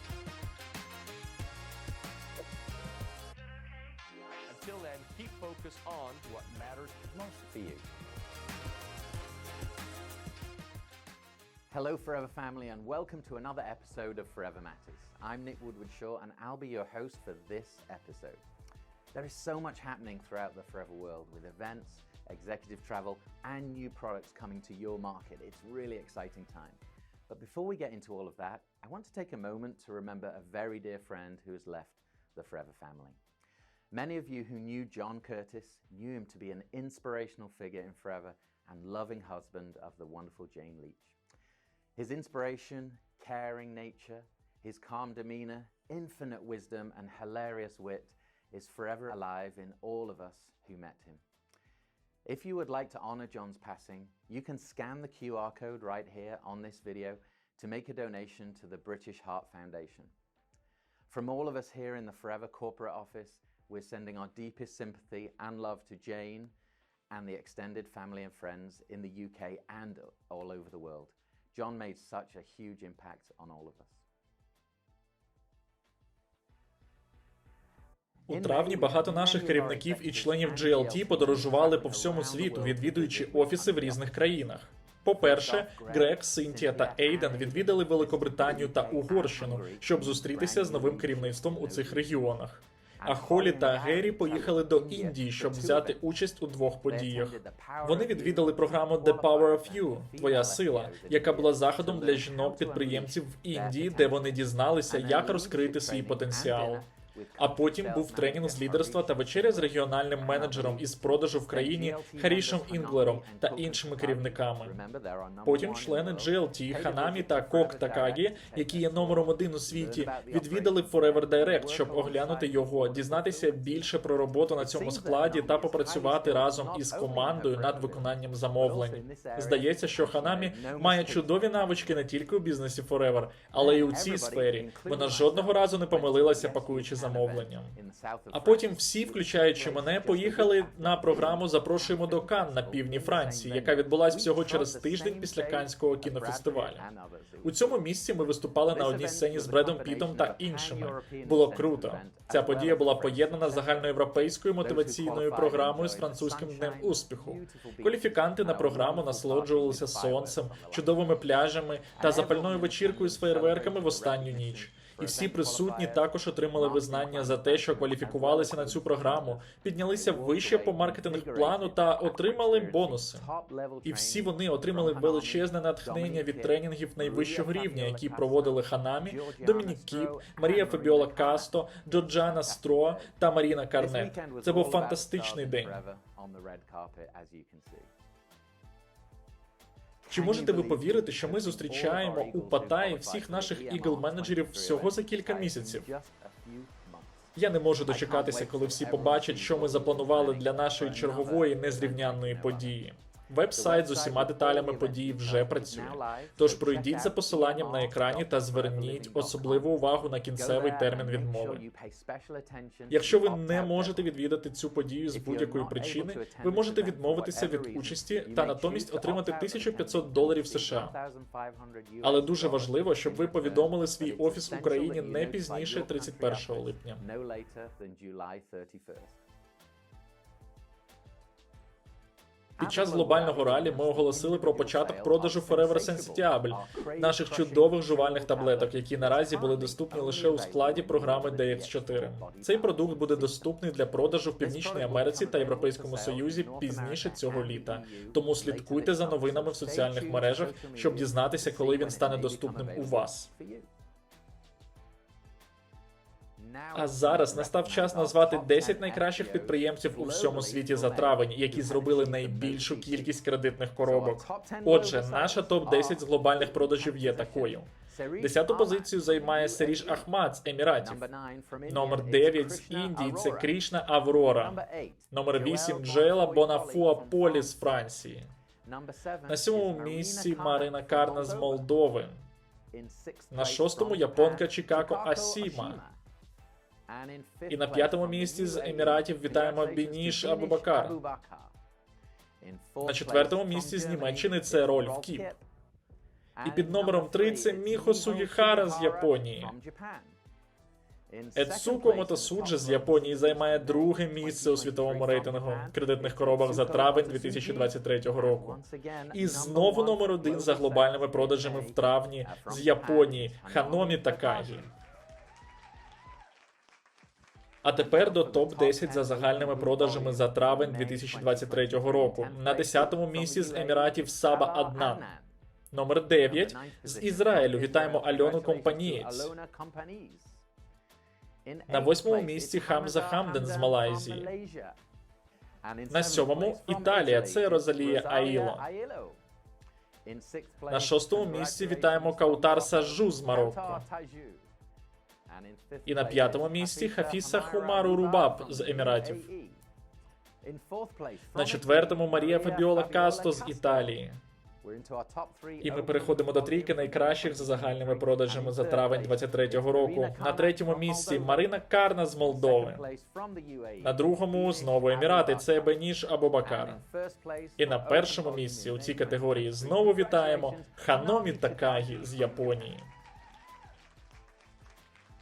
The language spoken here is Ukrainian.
Until then, keep focused on what matters most for you. Hello, Forever family, and welcome to another episode of Forever Matters. I'm Nick Woodward Shaw, and I'll be your host for this episode. There is so much happening throughout the Forever world with events, executive travel, and new products coming to your market. It's really exciting time. But before we get into all of that, I want to take a moment to remember a very dear friend who has left the Forever family. Many of you who knew John Curtis knew him to be an inspirational figure in Forever and loving husband of the wonderful Jane Leach. His inspiration, caring nature, his calm demeanor, infinite wisdom, and hilarious wit is forever alive in all of us who met him. If you would like to honor John's passing, you can scan the QR code right here on this video to make a donation to the British Heart Foundation. From all of us here in the Forever corporate office, we're sending our deepest sympathy and love to Jane and the extended family and friends in the UK and all over the world. John made such a huge impact on all of us. У травні багато наших керівників і членів GLT подорожували по всьому світу, відвідуючи офіси в різних країнах. По-перше, Грег, Синтія та Ейден відвідали Великобританію та Угорщину, щоб зустрітися з новим керівництвом у цих регіонах. А Холі та Гері поїхали до Індії, щоб взяти участь у двох подіях. Вони відвідали програму The Power of You – Твоя сила, яка була заходом для жінок-підприємців в Індії, де вони дізналися, як розкрити свій потенціал. А потім був тренінг з лідерства та вечеря з регіональним менеджером із продажу в країні Харішем Інглером та іншими керівниками. Потім члени GLT, Ханамі та Кок Такагі, які є номером один у світі, відвідали Forever Direct, щоб оглянути його, дізнатися більше про роботу на цьому складі та попрацювати разом із командою над виконанням замовлень. Здається, що Ханамі має чудові навички не тільки у бізнесі Forever, але й у цій сфері. Вона жодного разу не помилилася, пакуючи замовлення. А потім всі, включаючи мене, поїхали на програму Запрошуємо до Кан на півдні Франції, яка відбулась всього через тиждень після Канського кінофестивалю. У цьому місці ми виступали на одній сцені з Бредом Пітом та іншими. Було круто. Ця подія була поєднана з загальноєвропейською мотиваційною програмою з французьким днем успіху. Кваліфіканти на програму насолоджувалися сонцем, чудовими пляжами та запальною вечіркою з феєрверками в останню ніч. І всі присутні також отримали визнання за те, що кваліфікувалися на цю програму, піднялися вище по маркетинг плану та отримали бонуси. І всі вони отримали величезне натхнення від тренінгів найвищого рівня, які проводили Ханамі, Домінік Кіп, Марія Фабіола Касто, Джорджана Стро та Маріна Карне. Це був фантастичний день. Чи можете ви повірити, що ми зустрічаємо у Паттайі всіх наших ігл-менеджерів всього за кілька місяців? Я не можу дочекатися, коли всі побачать, що ми запланували для нашої чергової незрівнянної події. Веб-сайт з усіма деталями події вже працює. Тож пройдіть за посиланням на екрані та зверніть особливу увагу на кінцевий термін відмови. Якщо ви не можете відвідати цю подію з будь-якої причини, ви можете відмовитися від участі та натомість отримати 1500 доларів США. Але дуже важливо, щоб ви повідомили свій офіс в Україні не пізніше 31 липня. Під час глобального ралі ми оголосили про початок продажу Forever Sensitiable, наших чудових жувальних таблеток, які наразі були доступні лише у складі програми DX4. Цей продукт буде доступний для продажу в Північній Америці та Європейському Союзі пізніше цього літа. Тому слідкуйте за новинами в соціальних мережах, щоб дізнатися, коли він стане доступним у вас. А зараз настав час назвати 10 найкращих підприємців у всьому світі за травень, які зробили найбільшу кількість кредитних коробок. Отже, наша топ 10 з глобальних продажів є такою. Десяту позицію займає Серіж Ахмад з Еміратів. Номер 9 з Індії це Крішна Аврора. Номер 8 Джела Бонафуа Полі з Франції. На сьомому місці Марина Карна з Молдови. На шостому японка Чикако Асіма. І на п'ятому місці з Еміратів вітаємо Бініш Абубакар. На четвертому місці з Німеччини це Рольф Кіп. І під номером три це Міхо Сугіхара з Японії. Ецуко Мотосуджи з Японії займає друге місце у світовому рейтингу кредитних коробок за травень 2023 року. І знову номер один за глобальними продажами в травні з Японії Ханомі Такагі. А тепер до топ 10 за загальними продажами за травень 2023 року. На 10-му місці з Еміратів Саба Аднан. Номер 9 з Ізраїлю. Вітаємо Альону Компанієць. На восьмому місці Хамза Хамден з Малайзії. На сьомому Італія. Це Розалія Аїло. На шостому місці вітаємо Каутар Сажу з Марокко. І на п'ятому місці Хафіса Хумару Рубаб з Еміратів. На четвертому Марія Фабіола Касто з Італії. І ми переходимо до трійки найкращих за загальними продажами за травень 23-го року. На третьому місці Марина Карна з Молдови. На другому знову Емірати. Це Беніш Абубакар. І на першому місці у цій категорії знову вітаємо Ханомі Такагі з Японії.